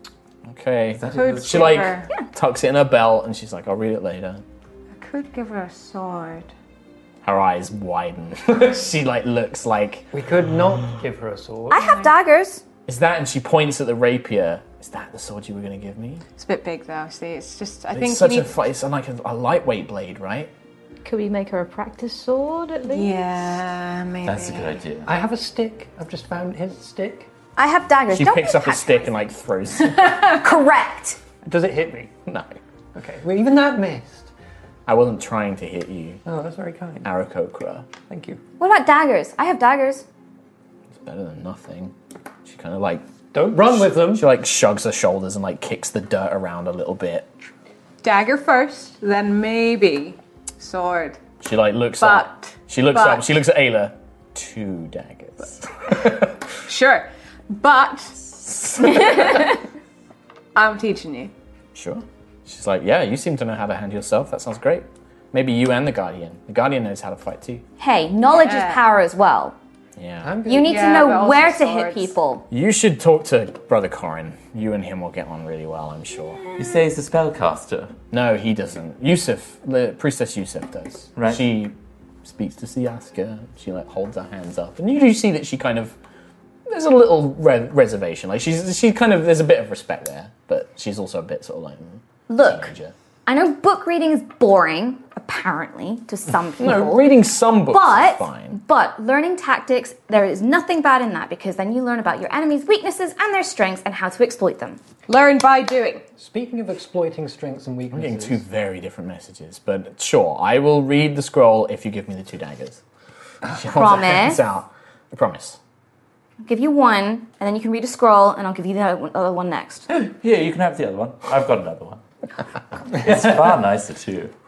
Okay. Could She give like her- tucks it in her belt and she's like, I'll read it later. I could give her a sword. Her eyes widen. she like looks like We could not give her a sword. I have daggers. is that and she points at the rapier. Is that the sword you were gonna give me? It's a bit big though. See, it's just. I It's think such you a need. fi- it's like a, a lightweight blade, right? Could we make her a practice sword at least? yeah, maybe. That's a good idea. I have a stick. I've just found his stick. I have daggers. She Don't picks be up a stick and like throws it. Correct. Does it hit me? No. Okay. Well, even that missed. I wasn't trying to hit you, Oh, that's very kind. Arakokra. Thank you. What about daggers? I have daggers. It's better than nothing. She kind of like Don't run with them. she like shrugs her shoulders and like kicks the dirt around a little bit. Dagger first, then maybe sword. She like looks up. But- She looks up. but- She looks at Ayla. Two daggers. Sure, but I'm teaching you. Sure. She's like, yeah, you seem to know how to handle yourself. That sounds great. Maybe you and the Guardian. The Guardian knows how to fight too. Hey, knowledge Yeah. is power as well. Yeah. I'm good. You need Yeah, to but know also where to swords. hit people. You should talk to Brother Corin. You and him will get on really well, I'm sure. You say he's a spellcaster. No, he doesn't. Yusuf, the priestess Yusuf does. Right. She speaks to Siaska. She like holds her hands up, and you do see that she kind of there's a little re- reservation. Like she's she kind of there's a bit of respect there, but she's also a bit sort of like mm, Look, teenager. I know book reading is boring, apparently, to some people. No, reading some books is but fine. but learning tactics, there is nothing bad in that because then you learn about your enemy's weaknesses and their strengths and how to exploit them. Learn by doing. Speaking of exploiting strengths and I'm weaknesses, getting two very different messages, but sure, I will read the scroll if you give me the two daggers. She holds her hands Promise? out. I promise. I'll give you one, and then you can read a scroll, and I'll give you the other one- other one next. Here, you can have the other one. I've got another one. it's far nicer too.